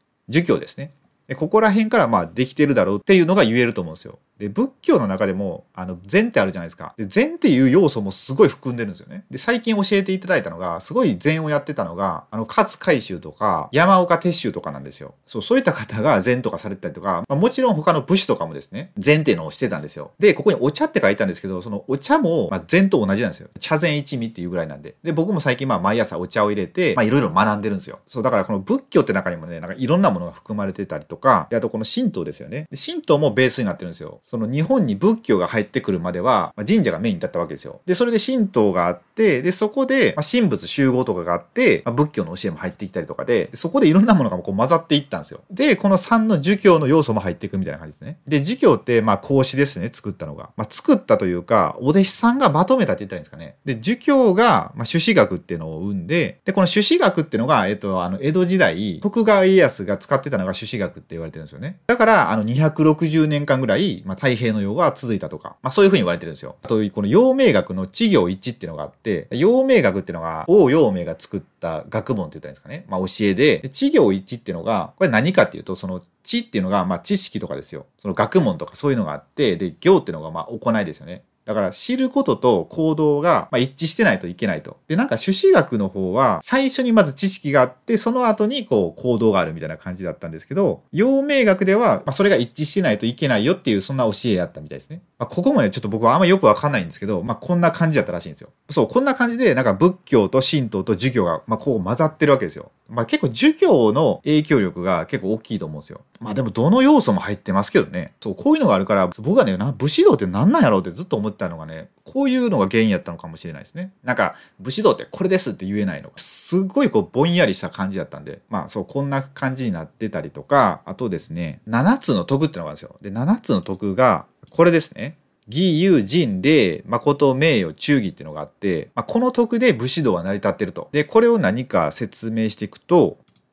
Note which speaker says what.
Speaker 1: 儒教ですね。でここら辺からまあできてるだろうっていうのが言えると思うんですよ。で、仏教の中でも、あの、禅ってあるじゃないですか。で、禅っていう要素もすごい含んでるんですよね。で、最近教えていただいたのが、すごい禅をやってたのが、あの、勝海舟とか、山岡鉄舟とかなんですよ。そう、そういった方が禅とかされてたりとか、まあ、もちろん他の武士とかもですね、禅っていうのをしてたんですよ。で、ここにお茶って書いたんですけど、そのお茶も、まあ、禅と同じなんですよ。茶禅一味っていうぐらいなんで。で、僕も最近まあ毎朝お茶を入れて、まあいろいろ学んでるんですよ。そう、だからこの仏教って中にもね、なんかいろんなものが含まれてたりとか、であとこの神道ですよね。神道もベースになってるんですよ。その日本に仏教が入ってくるまでは、まあ、神社がメインだったわけですよ。で、それで神道があって、で、そこで、まあ、神仏集合とかがあって、まあ、仏教の教えも入ってきたりとかで、そこでいろんなものがこう混ざっていったんですよ。で、この3の儒教の要素も入っていくみたいな感じですね。で、儒教って、まあ、孔子ですね、作ったのが。まあ、作ったというか、お弟子さんがまとめたって言ったらいいんですかね。で、儒教が、まあ、朱子学っていうのを生んで、で、この朱子学っていうのが、えっと、あの、江戸時代、徳川家康が使ってたのが朱子学って言われてるんですよね。だから、あの、260年間ぐらい、ま、太平の世が続いたとか、まあ、そういうふうに言われてるんですよ。あと、この陽明学の稚行一っていうのがあって、陽明学っていうのが、王陽明が作った学問って言ったらいいんですかね。まあ、教えで、で知行一っていうのが、これ何かっていうと、その、知っていうのが、まあ、知識とかですよ。その学問とかそういうのがあって、で、行っていうのが、まあ、行いですよね。だから知ることと行動がま一致してないといけないと。で、なんか朱子学の方は最初にまず知識があって、その後にこう行動があるみたいな感じだったんですけど、陽明学ではまそれが一致してないといけないよっていうそんな教えやったみたいですね。まあ、ここもね、ちょっと僕はあんまよくわかんないんですけど、まあこんな感じだったらしいんですよ。そう、こんな感じでなんか仏教と神道と儒教がまあこう混ざってるわけですよ。まあ結構儒教の影響力が結構大きいと思うんですよ。まあでもどの要素も入ってますけどね。そう、こういうのがあるから、僕はね、な武士道って何なんやろうってずっと思ってたのがね、こういうのが原因やったのかもしれないですね。なんか、武士道ってこれですって言えないのが、すっごいこうぼんやりした感じだったんで、まあそう、こんな感じになってたりとか、あとですね、7つの徳ってのがあるんですよ。で、7つの徳が、これですね。義、勇、仁、礼、誠、名誉、忠義っていうのがあって、まあ、この徳で武士道は成り立ってると。で、これを何か説明していくと、